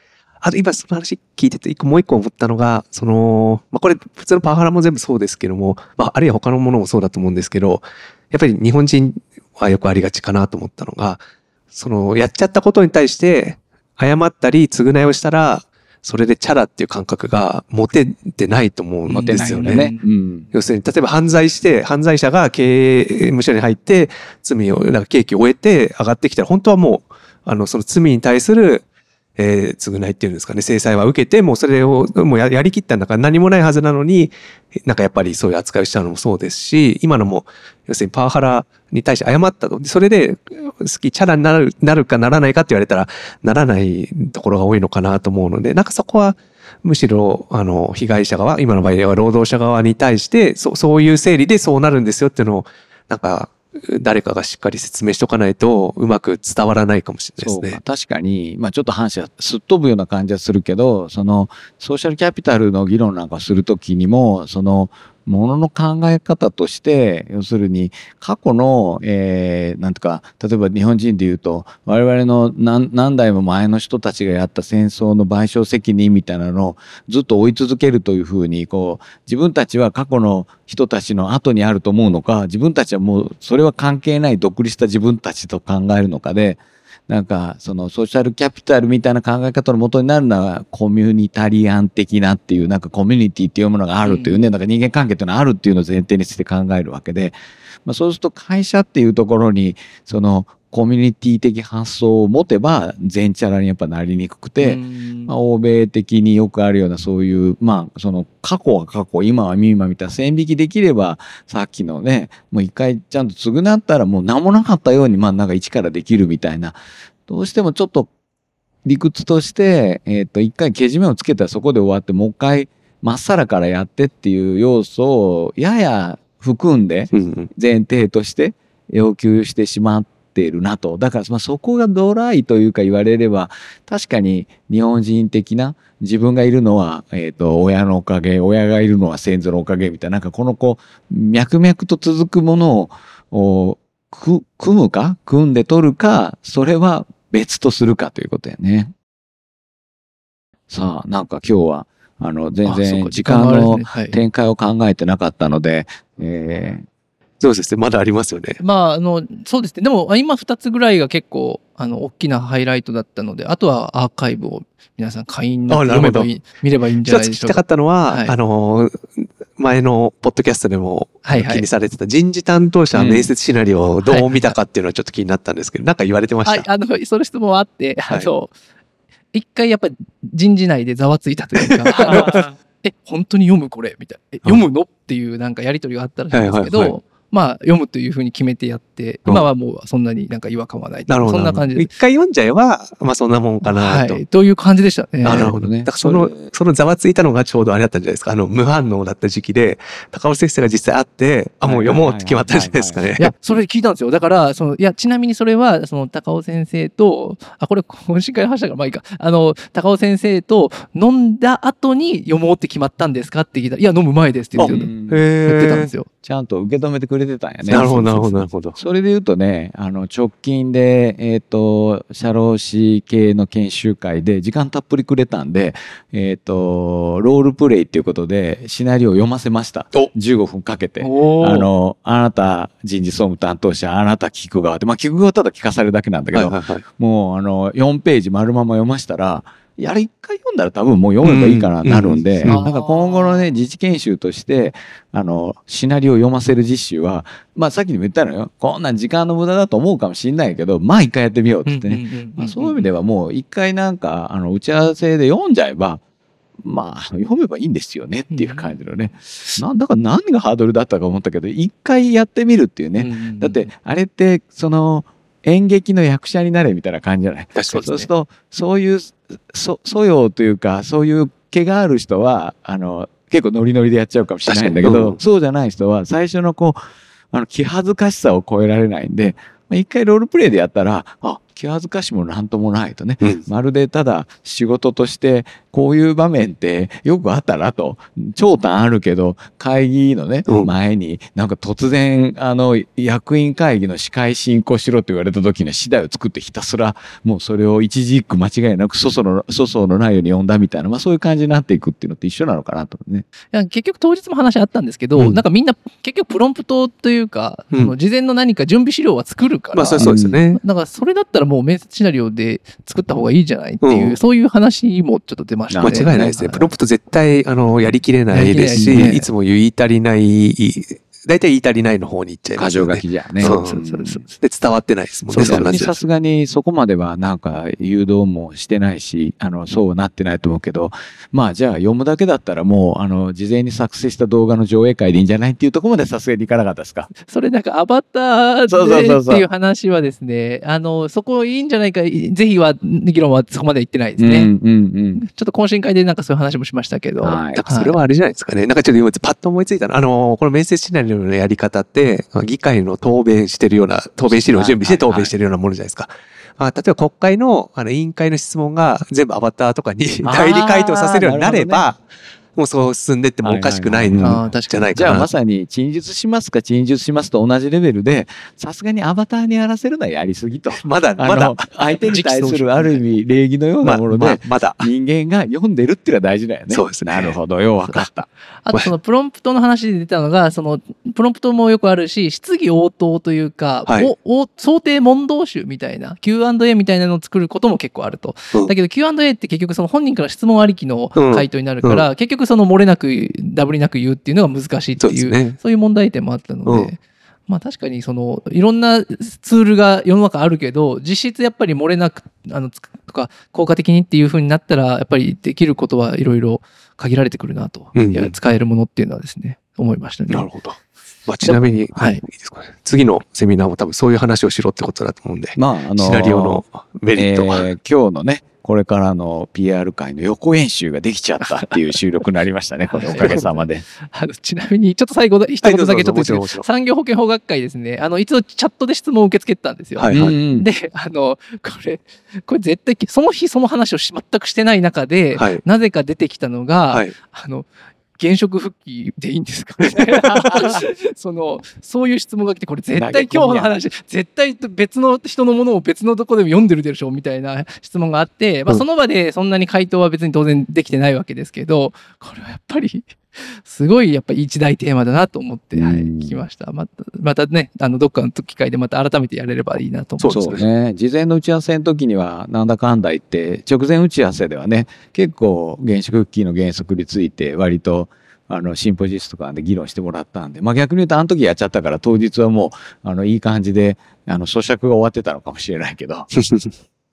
あと今その話聞いてて、一個もう一個思ったのが、その、まあ、これ普通のパワハラも全部そうですけども、まあ、あるいは他のものもそうだと思うんですけど、やっぱり日本人はよくありがちかなと思ったのが、その、やっちゃったことに対して、謝ったり、償いをしたら、それでチャラっていう感覚が持ててないと思うんですよね。ね。うん。要するに、例えば犯罪して、犯罪者が経営務所に入って、罪を、なんか刑期を終えて上がってきたら、本当はもう、あの、その罪に対する、えー、償いっていうんですかね、制裁は受けて、もうそれを、もうやりきったんだから何もないはずなのに、なんかやっぱりそういう扱いをしたのもそうですし、今のも、要するにパワハラに対して謝ったと。それで、好き、チャラになる、なるかならないかって言われたら、ならないところが多いのかなと思うので、なんかそこは、むしろ、あの、被害者側、今の場合は労働者側に対して、そそういう整理でそうなるんですよっていうのを、なんか、誰かがしっかり説明しとかないと、うまく伝わらないかもしれないですね。確かに、まあ、ちょっと話はすっ飛ぶような感じはするけどそのソーシャルキャピタルの議論なんかするときにもそのものの考え方として要するに過去の、えーなんとか例えば日本人で言うと我々の何何代も前の人たちがやった戦争の賠償責任みたいなのをずっと追い続けるというふうにこう自分たちは過去の人たちの後にあると思うのか自分たちはもうそれは関係ない独立した自分たちと考えるのかでなんかそのソーシャルキャピタルみたいな考え方の元になるのはコミュニタリアン的なっていうなんかコミュニティっていうものがあるというね、なん。か人間関係っていうのがあるっていうのを前提にして考えるわけで、まあ、そうすると会社っていうところにそのコミュニティ的発想を持てば全チャラにやっぱなりにくくて、うんまあ、欧米的によくあるようなそういう、まあ、その過去は過去、今は今みたいな線引きできれば、さっきのね、もう一回ちゃんと償ったらもう何もなかったように、まあなんか一からできるみたいな、どうしてもちょっと理屈として、えっ、と、一回けじめをつけたらそこで終わって、もう一回まっさらからやってっていう要素をやや含んで。前提として要求してしまっているなと。だから、まあ、そこがドライというか言われれば、確かに日本人的な自分がいるのは、えっ、と、親のおかげ、親がいるのは先祖のおかげみたいな、なんかこのこう、脈々と続くものを、組むか組んで取るか、それは別とするかということやね。さあ、なんか今日は、あの、全然時間の展開を考えてなかったので、えーそうですね。まだありますよね。まあ、あの、そうですね。でも、あ今2つぐらいが結構、あの、大きなハイライトだったので、あとはアーカイブを皆さん会員になってあなるほど読めばいい、見ればいいんじゃないでしょうか。ったのは、はいあの、前のポッドキャストでもはいはい気にされてた人事担当者面接シナリオをどう見たかっていうのはちょっと気になったんですけど、なんか言われてまはい、した。あの、その質問はあって、はいあの、一回やっぱり人事内でざわついたというか、え、本当に読むこれ？みたいな。え読むの？っていうなんかやりとりがあったらしいんですけど、はいはいはまあ読むというふうに決めてやって、うん今はもうそんなになんか違和感はないなるほど。そんな感じで一回読んじゃえば、まあそんなもんかなと。はい。という感じでしたね。あなるほどね。だからその、そのざわついたのがちょうどあれだったんじゃないですか。あの、無反応だった時期で、高尾先生が実際会って、あ、もう読もうって決まったんじゃないですかねい。や、それ聞いたんですよ。だから、その、いや、ちなみにそれは、その、高尾先生と、あ、これ、懇親会の話だから、まあいいか。あの、高尾先生と飲んだ後に読もうって決まったんですかって聞いたら、いや、飲む前ですって言ってたうんですよ。ちゃんと受け止めてくれてたんやね。なるほど、なるほど、なるほど。それで言うとね、あの、直近で、えっ、と、社労士系の研修会で時間たっぷりくれたんで、えっ、と、ロールプレイっていうことでシナリオを読ませました。お15分かけて。あの、あなた人事総務担当者、あなた聞く側で、まあ聞く側はただ聞かされるだけなんだけど、はいはいはい。もうあの、4ページ丸まま読ましたら、あれ一回読んだら多分もう読めばいいかな、うんなるんで、うんなんか今後のね、自治研修として、あの、シナリオを読ませる実習は、まあさっきにも言ったのよ。こんなん時間の無駄だと思うかもしれないけど、まあ一回やってみようって言ってね。うんうんうんうんまあ、そういう意味ではもう一回なんか、あの、打ち合わせで読んじゃえば、まあ、読めばいいんですよねっていう感じのね。なんだか何がハードルだったか思ったけど、一回やってみるっていうね。うんうんうんだって、あれって、その、演劇の役者になれみたいな感じじゃない？確かにそうすると、そういう、そ素養というか、そういう毛がある人は、あの、結構ノリノリでやっちゃうかもしれないんだけど、そうじゃない人は、最初のこう、あの、気恥ずかしさを超えられないんで、まあ一回ロールプレイでやったら、あ、気恥ずかしもなんともないとね。うんまるでただ仕事としてこういう場面ってよくあったらと。長短あるけど会議のね、うん。前になんか突然あの役員会議の司会進行しろと言われた時に次第を作ってひたすらもうそれを一字一句間違いなく粗相の粗相のないように読んだみたいな、まあ、そういう感じになっていくっていうのって一緒なのかなと。ね。いや結局当日も話あったんですけど、うん。なんかみんな結局プロンプトというか、うん。その事前の何か準備資料は作るから、まあそうそうですよね。だからそれだったらもう面接シナリオで作った方がいいじゃないっていう、うん。そういう話もちょっと出ました間ね。違いないですね。はプロンプト絶対、あの、やりきれないですし、いつも言い足りない、大体言い足りないの方に行っちゃいますよね。箇条書きじゃね。そうそうそうそうで、伝わってないですもんね、そんなにさすがにそこまではなんか誘導もしてないし、あの、そうはなってないと思うけど、まあじゃあ読むだけだったらもう、あの、事前に作成した動画の上映会でいいんじゃないっていうところまでさすがにいかなかったですか？それなんかアバターっていう話はですね、あの、そこいいんじゃないか、ぜひは、議論はそこまで行ってないですね。うんうんちょっと懇親会でなんかそういう話もしましたけど。はいだからそれはあれじゃないですかね。なんかちょっと今パッと思いついたの。あの、この面接シナリオのやり方って、議会の答弁してるような、答弁資料を準備して答弁してるようなものじゃないですか。あ例えば国会のあの委員会の質問が全部アバターとかに代理回答させるようになれば、もうそう進んでってもおかしくないんじゃないかな。じゃあまさに陳述しますか陳述しますと同じレベルで、さすがにアバターにやらせるのはやりすぎと。まだ、あまだの、相手に対するある意味礼儀のようなもので、まだ。人間が読んでるっていうのは大事だよね。そうですねなるほど、よう分かった。あとそのプロンプトの話で出たのが、そのプロンプトもよくあるし、質疑応答というか、はいおお想定問答集みたいな、Q&A みたいなのを作ることも結構あると。うんだけど Q&A って結局その本人から質問ありきのうん回答になるから、結局その漏れなく、ダブりなく言うっていうのが難しいっていう、そうねそういう問題点もあったので、うんまあ確かにそのいろんなツールが世の中あるけど実質やっぱり漏れなくあのつとか効果的にっていう風になったらやっぱりできることはいろいろ限られてくるなと、うんうんいや使えるものっていうのはですね思いましたね。なるほど。まあ、ちなみに、はいいいですかね。次のセミナーも多分そういう話をしろってことだと思うんで、まあ、あのシナリオのメリットは。えー今日のね、これからの PR 会の予行演習ができちゃったっていう収録になりましたね、これおかげさまで。あのちなみにちょっと最後だ一言だけちょっとはい産業保険法学会ですねあの一度チャットで質問を受け付けてたんですよ。はいはい。うんであのこれこれ絶対その日その話をし全くしてない中で、はい。なぜか出てきたのが、はい。あの、現職復帰でいいんですか その、そういう質問が来て、これ絶対今日の話、絶対別の人のものを別のとこでも読んでるでしょみたいな質問があって、まあうん。その場でそんなに回答は別に当然できてないわけですけど、これはやっぱり、すごいやっぱり一大テーマだなと思って、はい、うん聞きました。また、またね、あの、どっかの機会でまた改めてやれればいいなと思って。そうね。事前の打ち合わせの時には、なんだかんだ言って、直前打ち合わせではね、結構原子クッキーの原則について、割と、あの、シンポジスとかで議論してもらったんで、まあ逆に言うと、あの時やっちゃったから、当日はもう、あの、いい感じで、あの、咀嚼が終わってたのかもしれないけど、